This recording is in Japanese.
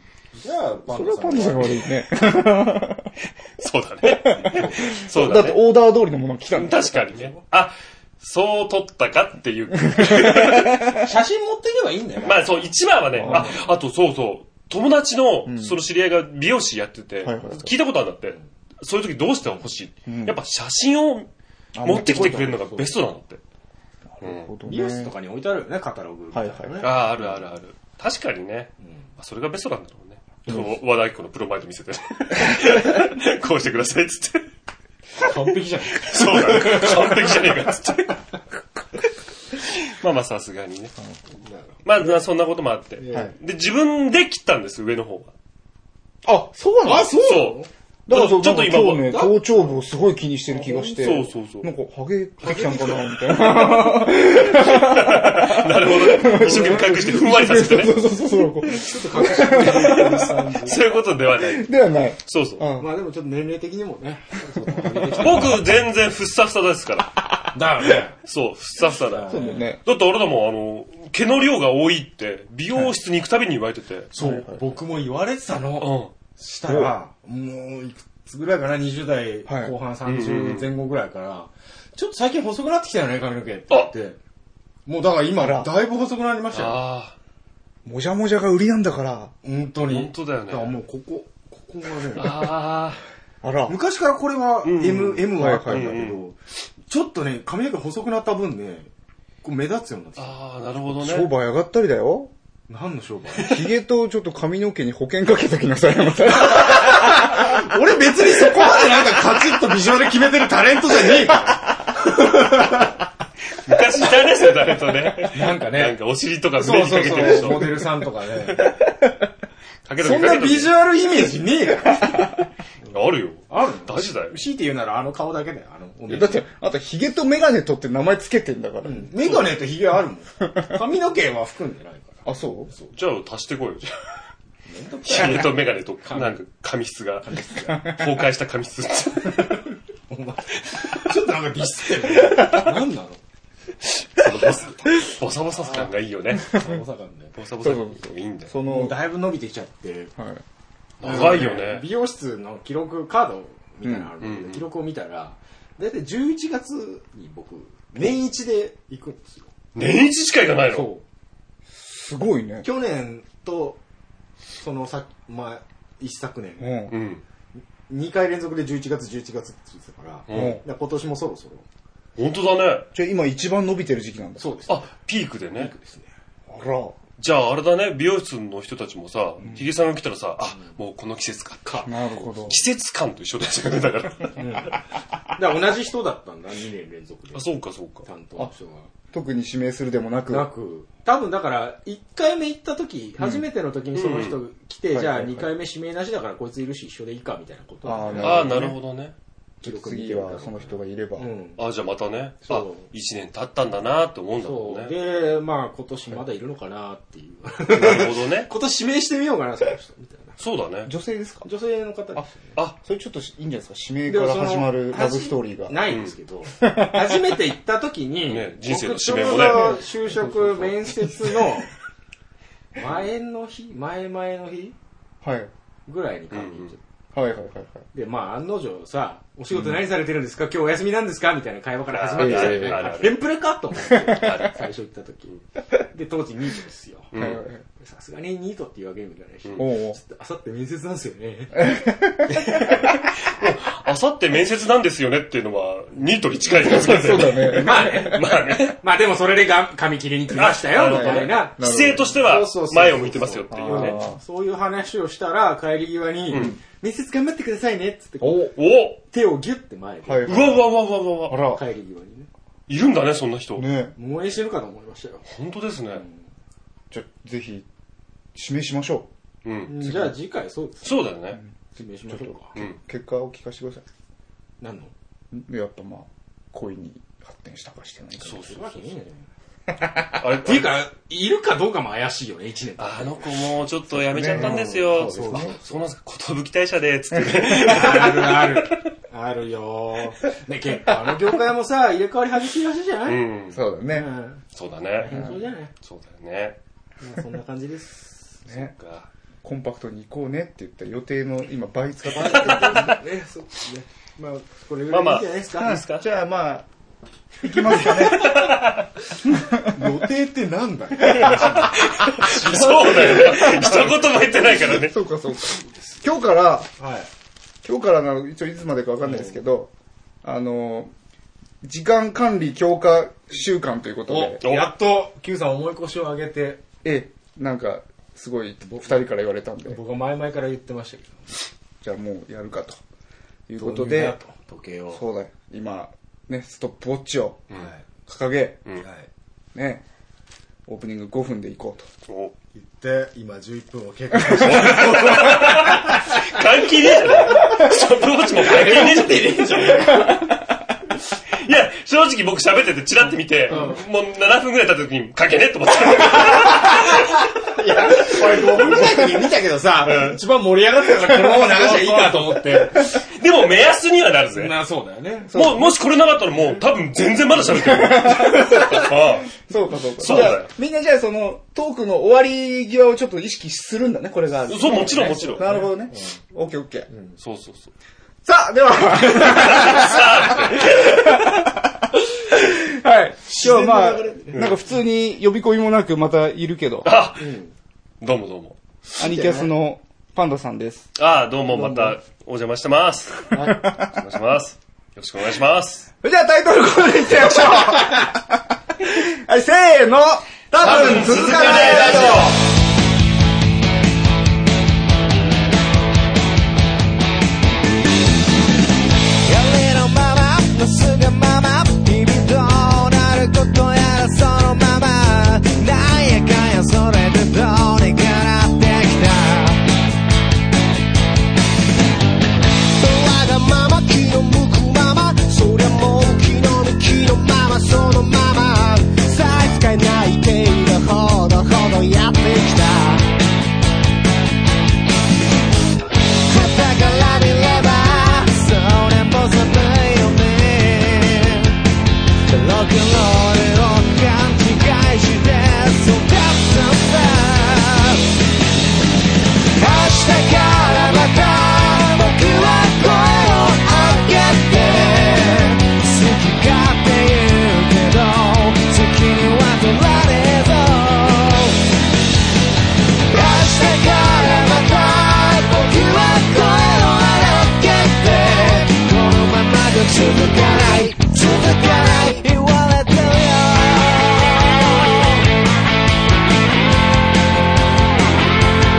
じゃあ、パそンれはダさパんンダさんはが悪いね。そうだ ね。そうだだってね。オーダー通りのもの来たんだ。確かにね。あ、そう撮ったかって いう。写真持っていけばいいんだよ。まあそう、一番はね、あ、あとそうそう、友達の、その知り合いが美容師やってて、はいはいはい聞いたことあるんだって。そういう時どうして欲しい、やっぱ写真をあ持ってきてくれるのがベストなんだって。なるほどねニュースとかに置いてあるよね、カタログみたいなね。はいはああ、あるあるある。確かにね。まあそれがベストなんだろうね。この和田アキ子のプロマイド見せて。こうしてくださいっつって。完璧じゃん。そうだね。完璧じゃねえかっつって。まあまあさすがにね。まあそんなこともあって。はいで、自分で切ったんです、上の方は。あ、そうなのあ、そうなのだからそう、ちちょょっっとと今今も日ね、頭頂部をすごい気にしてる気がして。そうそうそうなんか、ハゲてきたんかなみたいな。なるほどね。一生懸命隠してふんわりさせてね そ。うそうそうそう。そういうことではない。ではない。そうそう。うん。まあでもちょっと年齢的にもね。僕、全然ふっさふさですから。だよね。そう、ふっさふさだ。そそうだよね。だって俺らも、あの、毛の量が多いって、美容室に行くたびに言われてて。そう、僕も言われてたの。うん。したら、もういくつぐらいかな、20代後半30前後ぐらいから、ちょっと最近細くなってきたよね、髪の毛って言って。もうだから今、あらだいぶ細くなりましたよ。あもじゃもじゃが売りなんだから。本当に。本当だよねからもうここ、ここあ。がね、ああら。昔からこれはん M、M はあったんだはけいはいど、ちょっとね、髪の毛細くなった分ね、こう目立つようになってあ。きた。ああ、なるほど商ね。売上がったりだよ。何の商売ヒゲとちょっと髪の毛に保険かけときなさい、あなた。俺別にそこまでなんかカチッとビジュアル決めてるタレントじゃねえか昔いたね、世代とね。なんかね。なんかお尻とから胸にかけてる人。モデルさんとかね。かけとそけんなビジュアルイメージねえから。あるよ。ある大事だよ。強いて言うならあの顔だけだよ、あのお姉ちだゃっん。て、あとヒゲとメガネとって名前つけてんだから。うんメガネとヒゲあるもん。髪の毛は含んでないから。あ、そうじゃあ足してこいよ。ヒゲとメガネと、なんか、髪質が、崩壊した髪質って。お前ちょっとなんかディスってるね。何なのそのボスボサボサ感がいいよね。大阪のね。ボサボサ感がいいんだよ。そもうの、だいぶ伸びてきちゃって。はい。長いよね。美容室の記録カードみたいなのあるんだけどうん記録を見たら、だいたい11月に僕、年一で行くんですよ。年一しかいかないのそう。すごいね。去年と、そのさ、まあ、一昨う年、ん。うん。 2回連続で11月、11月って言ってたから、うだかん。ら今年もそろそろ。本当だね。じゃあ今一番伸びてる時期なんだ。そうですね。あ、ピークでね。ですね。あら。じゃああれだね、美容室の人たちもさ、ヒゲさんが来たらさ、あ、もうこの季節か。か。なるほど。季節感と一緒だよね、だから。だから同じ人だったんだ、2年連続であ、。そうかそうか。担当の人が。特に指名するでもなく。なく、多分だから、1回目行った時、初めての時にその人来て、うんじゃあはいはいはい2回目指名なしだからこいついるし一緒でいいかみたいなことあーああ、ななるるほほどね。記録見次てみたらはその人がいれば。うん。あじゃあまたね。そあう、一年経ったんだなって思うんだもそんう。ね。で、まあ今年まだいるのかなっていう。 なるほどね。今年指名してみようかな、その人。みたいな。そうだね。女性ですか女性の方ですよね。あ、それちょっといいんじゃないですか指名から始まるラブストーリーが。ないんですけど、初めて行った時に、ね人生の締めもね僕ちょうど就職面接の前の日、前々の日はい。はいぐらいに感じちゃってはいはいはい。で、まあ案の定さ、お仕事何されてるんですか、今日お休みなんですかみたいな会話から始まってきたよねあるあるあるテンプレかと思って、最初行った 時。で、当時ニートですよ。うんはいはいはいさすがにニートっていうわけにもいかないし、おうおうあさって面接なんですよね。あさって面接なんですよねっていうのは、ニートに近いですけ そうだどね。ね。 まあね、まあね。まあでもそれでが髪切りに来ましたよ、あみたいな。規制としては、前を向いてますよっていうそうそうね。あーそういう話をしたら、帰り際に、面接頑張ってくださいね、っつって、おはお手をギュッて前で、い。うわうわうわうわうわうわ。わ帰り際にね、いるんだね、そんな人あら。。ね燃え死ぬかと思いましたよ。本当ですね。じゃあぜひ、指名しましょうん。じゃあ次回そうです。そうだよね。説明しましょうか。うん。う。結果を聞かせてくださ何のい。やっぱまあ、恋に発展したかしてないか。そうすそうるわけねえじゃんあれ、っていうか、いるかどうかも怪しいよね、一年。あの子もうちょっとやめちゃったんですよ。そうですねそうですねそうなんですか、寿大社で、つってね。あるある。あるよね、結構あの業界もさ、入れ替わり激しいらしいじゃなういん。そうだうね。ん。そうだ変ね。装じゃないそうだよね。まあそんな感じ です。ねそっかコンパクトに行こうねって言ったら予定の今倍使った。ね、そうですね。まあ、これぐらいでいいんじゃないですか。かじゃあまあ、 行きますかね。予定ってなんだよ。 そうだよね。一言も言ってないからね。 そうかそうか。今日から、はい。今日からなの、一応いつまでかわかんないですけど、あの、時間管理強化週間ということで、お、やっと、Q さん重い腰を上げて、ええ、なんか、すごい、二人から言われたんで、僕は前々から言ってましたけど。じゃあもうやるかと。いうといことで、、時計を。はそうだよ。今、ね、ストップウォッチをい。掲げ、うんはい。ね、オープニング5分で行こうと。お言って、今11分を経過しました。関係ねえじゃないストップウォッチも関係ねえじゃねえじゃん。いや、正直僕喋っててチラって見て、もう7分ぐらい経った時に関係ねえと思っていや、俺5分弱に見たけどさ、一番盛り上がってたからこのまま流しゃいいかと思 って。た。でも目安にはなるぜ。な、そうだよね。もう、もしこれなかったらもう多分全然まだ喋 ってる。ああそうかそうか。そうだよじゃあみんなじゃあその、トークの終わり際をちょっと意識するんだね、これがある。そう、もちろんもちろん。なるほどね。オッケーオッケー。そうそうそう。さあ、では。はい。今日まあ、なんか普通に呼び込みもなくまたいるけど、あ、どうもどうも。アニキャスのパンダさんです。ああ、どうもまたお邪魔してます。お邪魔します。よろしくお願いします。それではタイトルコールいっちゃいましょうはい、せーの多分続かないラジやれのまま、のすがまま、日々どうなることやらそのまま、なんやかんやそれでどうにかなってきた。わがまま、気の向くまま、そりゃもう気の向きのまま、そのまま、さえ使えない程度ほどほどやってきた。「はたから見ればそれも寒いよね」「ロックンロールを勘違いして育ったんだ」「明日からまた僕は声を上げて」「好き勝手言うけど責任は取られそう」明日からまた僕は声を荒げて好き勝手言うけど責任は取られそうこのままじゃ続かない続かない言われてるよ